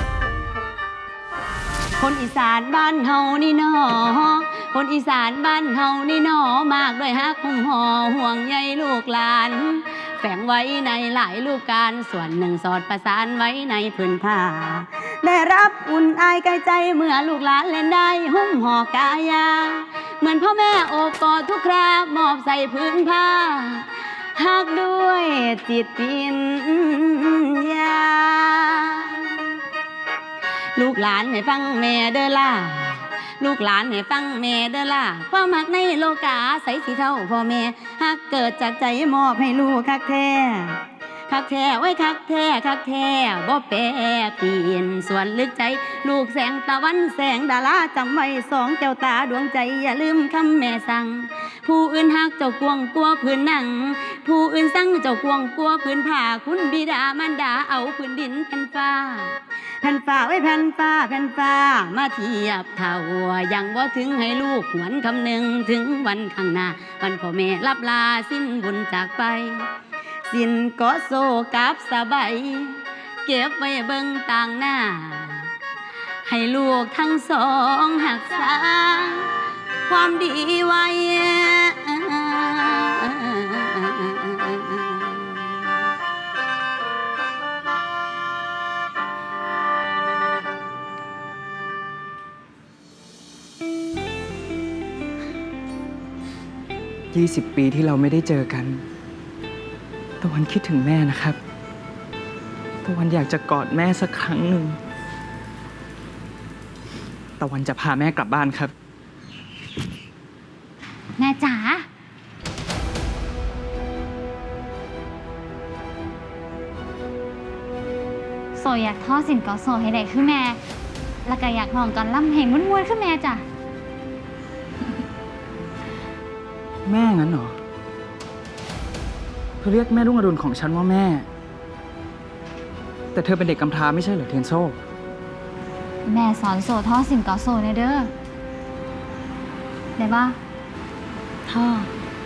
คนอีสานบ้านเฮานี่หนอ คนอีสานบ้านเฮานี่หนอมากด้วยฮักหุ่มห่อห่วงใยลูกหลาน แฝงไว้ในหลายลูกการส่วนหนึ่งสอดประสานไว้ในพื้นผ้า ได้รับอุ่นอายกายใจเมื่อลูกหลานเล่นได้หุ้มห่อกายา เหมือนพ่อแม่โอบกอดทุกครามอบใส่พื้นผ้าหักด้วยจิตวิญญาลูกหลานให้ฟังแม่เด้อล่ะ ลูกหลานให้ฟังแม่เด้อล่ะความหักในโลกาใสสีเท่าพ่อแม่หักเกิดจากใจมอบให้ลูกคักแท้คักแท้ไว้คักแท้คักแท้บ่แปรเปลี่ยนส่วนลึกใจ ลูกแสงตะวันแสงดาราจำไว้สองแก้วตาดวงใจอย่าลืมคำแม่สั่ง ผู้อื่นหักเจ้ากวงกลัวพื้นหนัง ผู้อื่นสั่งเจ้ากวงกลัวพื้นผ้าคุณบิดามารดาเอาพื้นดินแผ่นฟ้า ผ่นฟ้าไว้แผ่นฟ้าแผ่นฟ้ามาเทียบเท่ายังบ่าถึงให้ลูกหวนคำหนึ่งถึงวันข้างหน้า วันพ่อแม่รับลาสิ้นบุญจากไป สิ้นก็โซกับสบายเก็บไว้เบิ่งต่างหน้า ให้ลูกทั้งสองหักษาความดีไว้ 20 ปีที่เราไม่ได้เจอกัน ตะวันคิดถึงแม่นะครับ ตะวันอยากจะกอดแม่สักครั้งหนึ่ง ตะวันจะพาแม่กลับบ้านครับ แม่จ๋า โซอยากทอดสินกอโซให้ได้คือแม่ แล้วก็อยากลองกันล่ำเพลงม้วนๆคือแม่จ้ะ แม่งั้นเหรอ เธอเรียกแม่รุ่งอรุณของฉันว่าแม่ แต่เธอเป็นเด็กกำพร้าไม่ใช่เหรอเทยนโซ แม่สอนโซทอดสินกอโซในเด้อได้ปะท่อ